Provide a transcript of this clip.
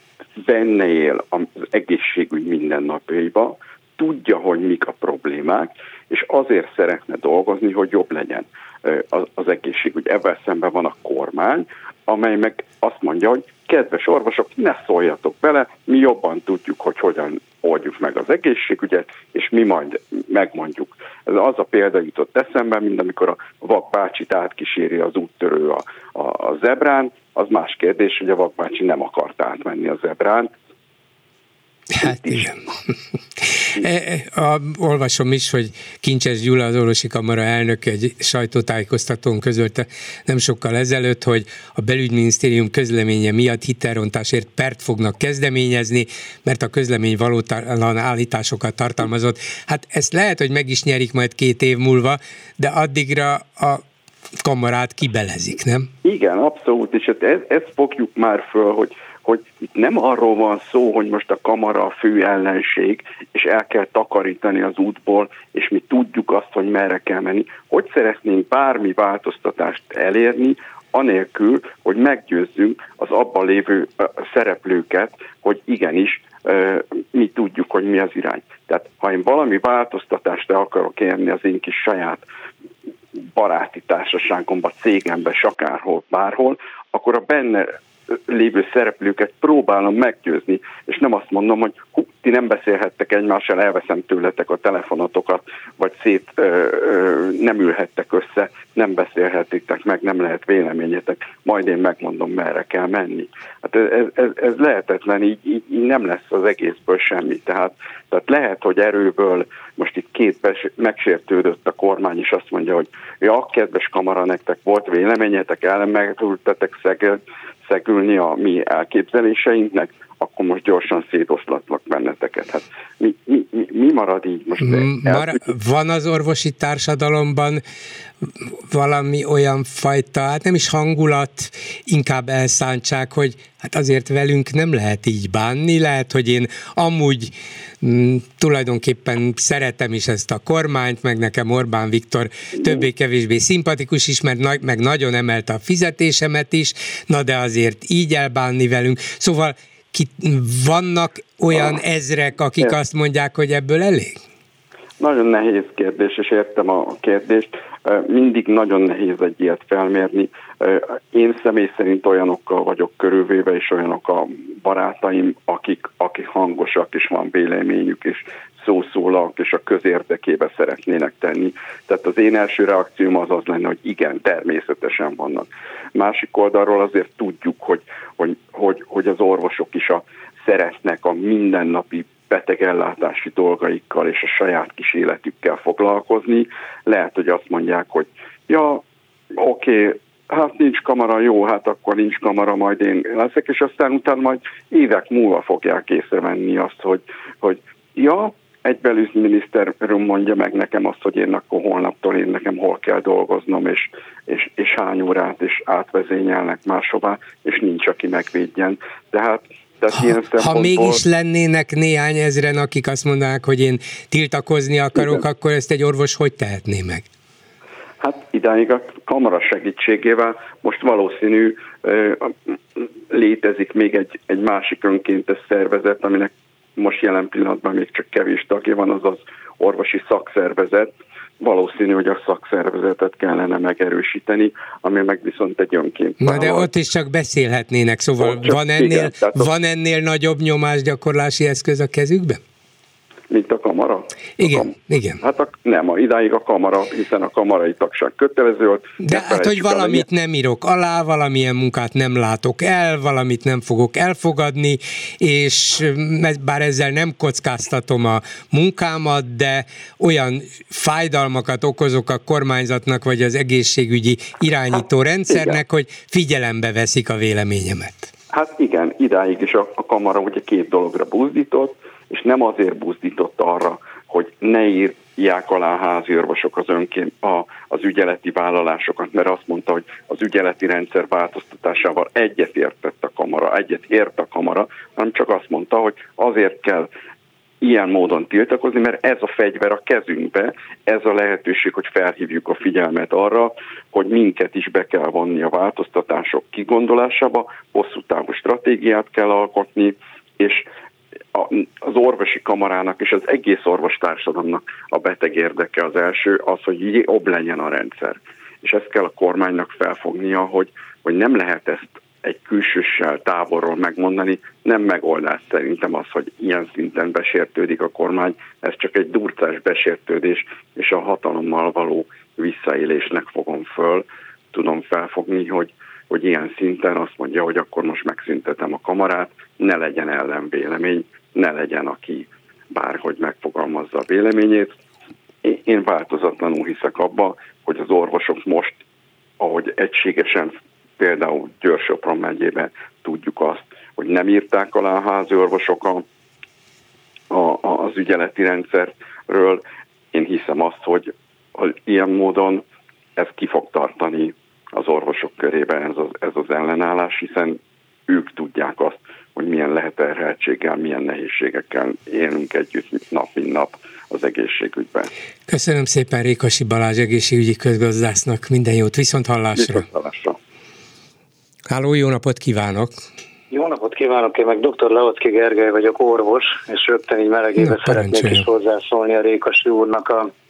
benne él az egészségügy mindennapjaiba, tudja, hogy mik a problémák, és azért szeretne dolgozni, hogy jobb legyen az, egészségügy. Ebben szemben van a kormány, amely meg azt mondja, hogy kedves orvosok, ne szóljatok bele, mi jobban tudjuk, hogy hogyan oldjuk meg az egészségügyet, és mi majd megmondjuk. Ez az a példa jutott eszembe, mint amikor a vakbácsit átkíséri az úttörő a, a, a zebrán, az más kérdés, hogy a vakbácsi nem akart átmenni a zebrán, Hát igen. E, e, a, olvasom is, hogy Kincses Gyula, az orvosi kamara elnök egy sajtótájékoztatón közölte nem sokkal ezelőtt, hogy a belügyminisztérium közleménye miatt hitelrontásért pert fognak kezdeményezni, mert a közlemény valótalan állításokat tartalmazott. Hát ezt lehet, hogy meg is nyerik majd két év múlva, de addigra a kamarát kibelezik, nem? Igen, abszolút, és hát ezt, fogjuk már föl, hogy hogy itt nem arról van szó, hogy most a kamara a fő ellenség, és el kell takarítani az útból, és mi tudjuk azt, hogy merre kell menni. Hogy szeretnénk bármi változtatást elérni, anélkül, hogy meggyőzzünk az abban lévő szereplőket, hogy igenis mi tudjuk, hogy mi az irány. Tehát ha én valami változtatást el akarok érni az én kis saját baráti társaságomba, cégembe, sakárhol, bárhol, akkor a benne lévő szereplőket próbálom meggyőzni, és nem azt mondom, hogy hú, ti nem beszélhettek egymással, elveszem tőletek a telefonotokat, vagy szét ö, ö, nem ülhettek össze, nem beszélhetitek meg, nem lehet véleményetek, majd én megmondom, merre kell menni. Hát ez, ez, ez lehetetlen, így, így, így nem lesz az egészből semmi. Tehát, tehát lehet, hogy erőből most itt két megsértődött a kormány, és azt mondja, hogy ja, kedves kamara, nektek volt véleményetek, ellen megültetek szegülni a mi elképzeléseinknek, akkor most gyorsan szétoszlatlak benneteket. Hát mi, mi, mi, mi marad így most? Mar- van az orvosi társadalomban valami olyan fajta, hát nem is hangulat, inkább elszántság, hogy hát azért velünk nem lehet így bánni, lehet, hogy én amúgy mm, tulajdonképpen szeretem is ezt a kormányt, meg nekem Orbán Viktor többé-kevésbé szimpatikus is, mert meg nagyon emelte a fizetésemet is, na de azért így elbánni velünk. Szóval ki, vannak olyan ah, ezrek, akik értem. azt mondják, hogy ebből elég? Nagyon nehéz kérdés, és értem a kérdést. Mindig nagyon nehéz egy ilyet felmérni. Én személy szerint olyanokkal vagyok körülvéve, és olyanok a barátaim, akik, akik hangosak, és van véleményük, és szószólak, és a közérdekébe szeretnének tenni. Tehát az én első reakcióm az az lenne, hogy igen, természetesen vannak. Másik oldalról azért tudjuk, hogy, hogy, hogy, hogy az orvosok is a, szeretnek a mindennapi betegellátási dolgaikkal és a saját kis életükkel foglalkozni. Lehet, hogy azt mondják, hogy ja, oké, okay, hát nincs kamera, jó, hát akkor nincs kamera, majd én leszek, és aztán utána majd évek múlva fogják észrevenni azt, hogy, hogy ja, egy belügyminiszter mondja meg nekem azt, hogy én akkor holnaptól én nekem hol kell dolgoznom, és, és, és hány órát, és átvezényelnek máshová, és nincs, aki megvédjen. Tehát tehát ha, ilyen ha mégis lennének néhány ezren, akik azt mondanák, hogy én tiltakozni akarok, Igen. akkor ezt egy orvos hogy tehetné meg? Hát idáig a kamara segítségével most valószínű létezik még egy, egy másik önkéntes szervezet, aminek most jelen pillanatban még csak kevés tagja van, az az orvosi szakszervezet, valószínű, hogy a szakszervezetet kellene megerősíteni, ami meg viszont egy önként. Na de ott is csak beszélhetnének, szóval van ennél, igen, van ennél nagyobb nyomásgyakorlási eszköz a kezükben? Mint a kamara. Igen, a kam- igen. Hát a, nem, a, idáig a kamara, hiszen a kamarai tagság kötelező volt. De hát, hogy valamit el, nem írok alá, valamilyen munkát nem látok el, valamit nem fogok elfogadni, és bár ezzel nem kockáztatom a munkámat, de olyan fájdalmakat okozok a kormányzatnak, vagy az egészségügyi irányító hát, rendszernek, igen. hogy figyelembe veszik a véleményemet. Hát igen, idáig is a, a kamara ugye két dologra buzdított, és nem azért buzdított arra, hogy ne írják alá a házi orvosok az önként a, az ügyeleti vállalásokat, mert azt mondta, hogy az ügyeleti rendszer változtatásával egyet értett a kamara, egyet ért a kamara, hanem csak azt mondta, hogy azért kell ilyen módon tiltakozni, mert ez a fegyver a kezünkbe, ez a lehetőség, hogy felhívjuk a figyelmet arra, hogy minket is be kell vonni a változtatások kigondolásába, hosszú távú stratégiát kell alkotni, és az orvosi kamarának és az egész orvostársadalomnak a beteg érdeke az első, az, hogy jobb legyen a rendszer. És ezt kell a kormánynak felfognia, hogy, hogy nem lehet ezt egy külsőssel távolról megmondani, nem megoldás szerintem az, hogy ilyen szinten besértődik a kormány, ez csak egy durcás besértődés, és a hatalommal való visszaélésnek fogom föl, tudom felfogni, hogy, hogy ilyen szinten azt mondja, hogy akkor most megszüntetem a kamarát, ne legyen ellenvélemény, ne legyen, aki bárhogy megfogalmazza a véleményét. Én változatlanul hiszek abba, hogy az orvosok most, ahogy egységesen például Győr-Sopron megyében tudjuk azt, hogy nem írták alá a házi orvosok a, a, az ügyeleti rendszerről. Én hiszem azt, hogy, ilyen módon ez ki fog tartani orvosok körében ez az, ez az ellenállás, hiszen ők tudják azt, hogy milyen leheterheltséggel, milyen nehézségekkel élünk együtt nap, mint nap az egészségügyben. Köszönöm szépen Rékasi Balázs egészségügyi közgazdásznak, minden jót, viszont hallásra. Viszont hallásra. Háló, jó napot kívánok! Jó napot kívánok, én meg dr. Leocki Gergely vagyok, orvos, és rögtön így melegébe szeretnék is hozzászólni a Rékasi úrnak a